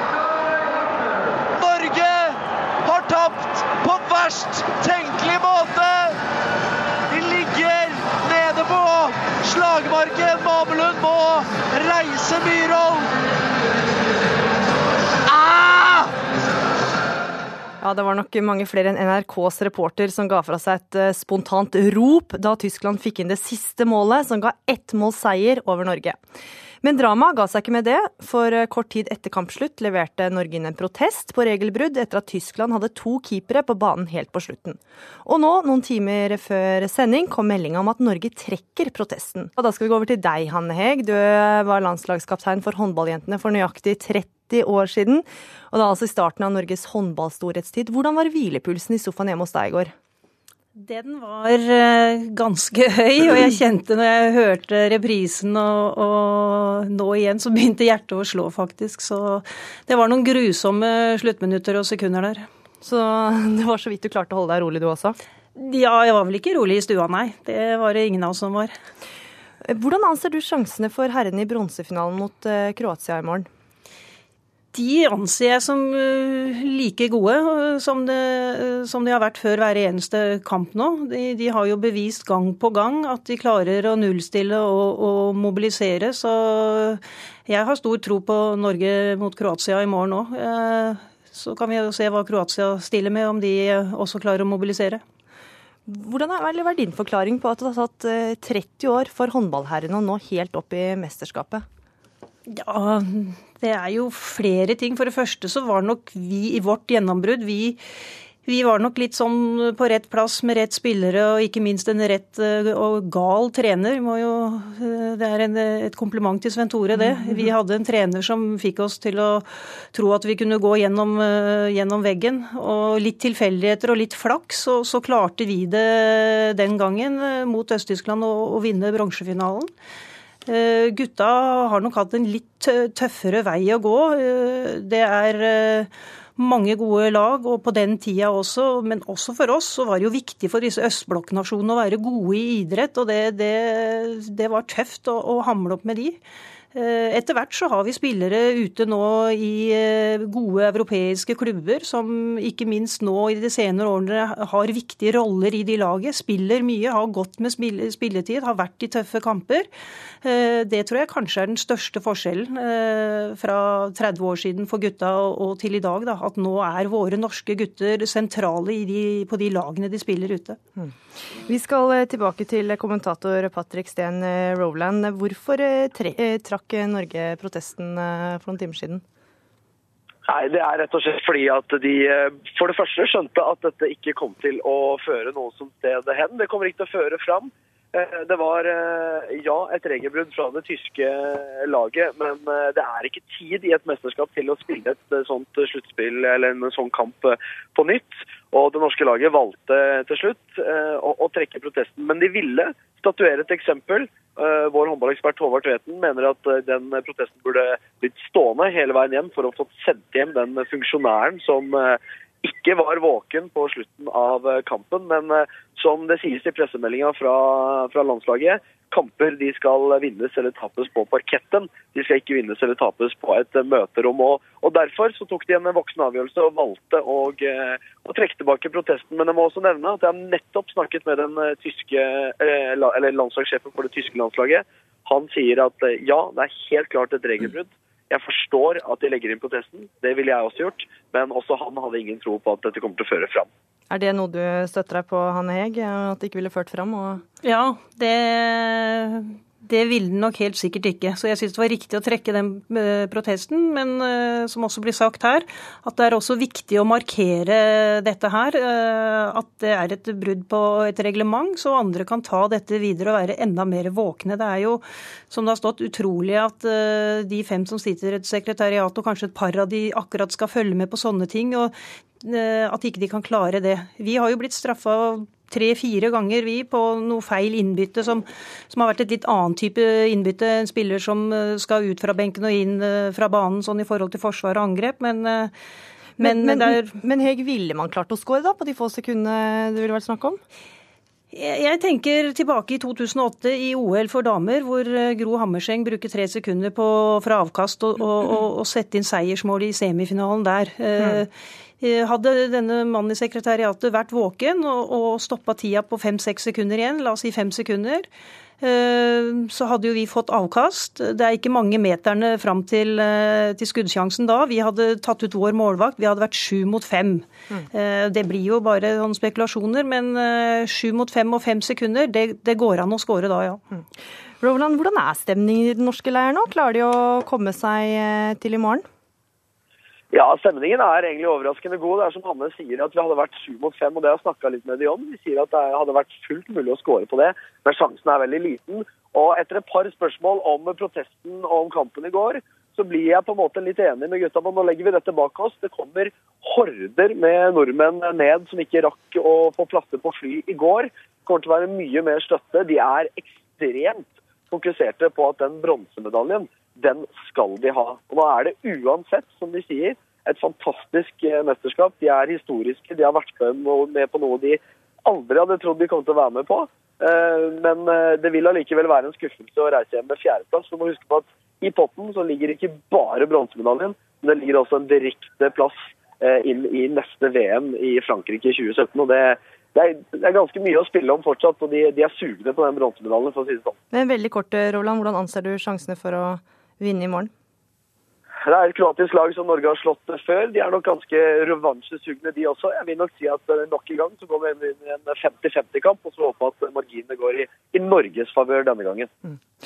Norge har tapt på verst tenkelig måte! De ligger nede på slagmarken. Mamelund må reise Myhrvold. Ja, det var nok mange flere enn NRKs reporter som ga fra seg et eh, spontant rop da Tyskland fikk inn det siste målet, som ga ett måls seier over Norge. Men dramaet ga seg ikke med det, for eh, kort tid etter kampslutt leverte Norge inn en protest på regelbrudd etter at Tyskland hadde to keepere på banen helt på slutten. Og nå, noen timer før sending, kom meldinga om at Norge trekker protesten. Og da skal vi gå over til deg, Hanne Heg. Du var landslagskaptein for håndballjentene for nøyaktig 30 år siden, og da altså i starten av Norges håndballstorhetstid. Hvordan var hvilepulsen i sofaen hjemme hos deg i går? Den var ganske høy, og jeg kjente når jeg hørte reprisen og, og, nå igjen, så begynte hjertet å slå, faktisk. Så det var noen grusomme sluttminutter og sekunder der. Så det var så vidt du klarte å holde deg rolig du også? Ja, jeg var vel ikke rolig i stua, nei. Det var det ingen av oss som var. Hvordan anser du sjansene for herrene i bronsefinalen mot Kroatia i morgen? De anser jeg som like gode som, det, som de har vært før hver eneste kamp nå. De, de, har jo bevist gang på gang at de klarer å nullstille og, og, mobilisere. Så jeg har stor tro på Norge mot Kroatia i morgen òg. Så kan vi jo se hva Kroatia stiller med, om de også klarer å mobilisere. Hvordan har vært din forklaring på at det har tatt 30 år for håndballherrene å nå helt opp i mesterskapet? Ja, det er jo flere ting. For det første så var nok vi i vårt gjennombrudd vi, vi var nok litt sånn på rett plass med rett spillere og ikke minst en rett og gal trener. Jo, det er en, et kompliment til Sven Tore, det. Vi hadde en trener som fikk oss til å tro at vi kunne gå gjennom, gjennom veggen. Og litt tilfeldigheter og litt flaks, så, så klarte vi det den gangen mot Øst-Tyskland å, å vinne bronsefinalen. Gutta har nok hatt en litt tøffere vei å gå. Det er mange gode lag, og på den tida også, men også for oss, så var det jo viktig for disse østblokknasjonene å være gode i idrett. Og det, det, det var tøft å, å hamle opp med de. Eh, etter hvert så har vi spillere ute nå i eh, gode europeiske klubber, som ikke minst nå i de senere årene har viktige roller i de laget. Spiller mye, har gått med spilletid, har vært i tøffe kamper. Eh, det tror jeg kanskje er den største forskjellen fra 30 år siden for gutta og til i dag. Da. At nå er våre norske gutter sentrale de, på de lagene de spiller ute. Mm. Vi skal tilbake til kommentator Patrick Steen Rowland. Hvorfor trakk trakk Norge protesten eh, for noen timer siden? Nei, Det er rett og slett fordi at de eh, for det første skjønte at dette ikke kom til å føre noe som sted hen. Det kommer ikke til å føre fram. Eh, det var ja, et regelbrudd fra det tyske laget, men det er ikke tid i et mesterskap til å spille et sånt sluttspill eller en sånn kamp på nytt. Og det norske laget valgte til slutt å, å trekke protesten. Men de ville statuere et eksempel Eh, vår håndballekspert Håvard Tveten mener at eh, den protesten burde blitt stående hele veien hjem for å få sendt hjem den funksjonæren som eh, ikke var våken på slutten av kampen, men som det sies i pressemeldinga fra, fra landslaget, kamper de skal vinnes eller tapes på parketten. De skal ikke vinnes eller tapes på et møterom. Og, og Derfor så tok de en voksen avgjørelse og valgte å, eh, å, trekke tilbake protesten. Men jeg må også nevne at jeg har nettopp snakket med den eh, tyske, eh, eller landslagssjefen for det tyske landslaget. Han sier at ja, det er helt klart et regelbrudd. Jeg forstår at de legger inn protesten, det ville jeg også gjort. Men også han hadde ingen tro på at dette kommer til å føre fram. Er det noe du støtter deg på, Hanne Heg, at det ikke ville ført fram? Og... Ja, det det ville den nok helt sikkert ikke. Så jeg syns det var riktig å trekke den eh, protesten. Men eh, som også blir sagt her, at det er også viktig å markere dette her. Eh, at det er et brudd på et reglement, så andre kan ta dette videre og være enda mer våkne. Det er jo, som det har stått, utrolig at de fem som sitter i et sekretariat, og kanskje et par av de akkurat skal følge med på sånne ting. og at ikke de kan klare det. Vi har jo blitt straffa tre-fire ganger vi på noe feil innbytte, som, som, har vært et litt annen type innbytte. En spiller som eh, skal ut fra benken og inn eh, fra banen sånn i forhold til forsvar og angrep. men eh, men, men, men, men Heg, ville man klart å score da, på de få sekundene det ville vært snakk om? Jeg tenker tilbake i 2008 i OL for damer, hvor Gro Hammerseng bruker tre sekunder på, fra avkast og, og, og, og sette inn seiersmål i semifinalen der. Mm. Eh, hadde denne mannen i sekretariatet vært våken og, og stoppa tida på fem-seks sekunder igjen, la oss si fem sekunder, eh, så hadde jo vi fått avkast. Det er ikke mange meterne fram til, eh, til skuddsjansen da. Vi hadde tatt ut vår målvakt. Vi hadde vært sju mot fem. Mm. Det blir jo bare sånne spekulasjoner, men sju mot fem og fem sekunder, det, det går an å skåre da, ja. Mm. Roland, hvordan er stemningen i den norske leiren nå? Klarer de å komme seg til i morgen? Ja, Stemningen er egentlig overraskende god. Det er som Hanne sier, at vi hadde vært sju mot fem, og det har jeg snakka litt med de om. De sier at det hadde vært fullt mulig å skåre på det, men sjansen er veldig liten. Og etter et par spørsmål om protesten og om kampen i går, så blir jeg på en måte litt enig med gutta Men nå legger vi dette bak oss. Det kommer horder med nordmenn ned som ikke rakk å få plasser på fly i går. Det kommer til å være mye mer støtte. De er ekstremt fokuserte på at den bronsemedaljen den skal de ha. Og Nå er det uansett, som de sier, et fantastisk eh, mesterskap. De er historiske. De har vært med på noe de aldri hadde trodd de kom til å være med på. Eh, men eh, det vil allikevel være en skuffelse å reise hjem med fjerdeplass. Du må huske på at i potten så ligger ikke bare bronsemedaljen, men det ligger også en direkte plass inn i neste VM i Frankrike i 2017. og det det er, det er, ganske mye å spille om fortsatt, og de, de er sugne på den bronsemedaljen. for å si det sånn. Men veldig kort, Roland, Hvordan anser du sjansene for å vinne i morgen? Det er et kroatisk lag som Norge har slått før. De er nok ganske revansjesugne, de også. Jeg vil nok si at nok en gang så går vi inn i en 50-50-kamp, og så håper at marginene går i, i Norges favør denne gangen. Mm.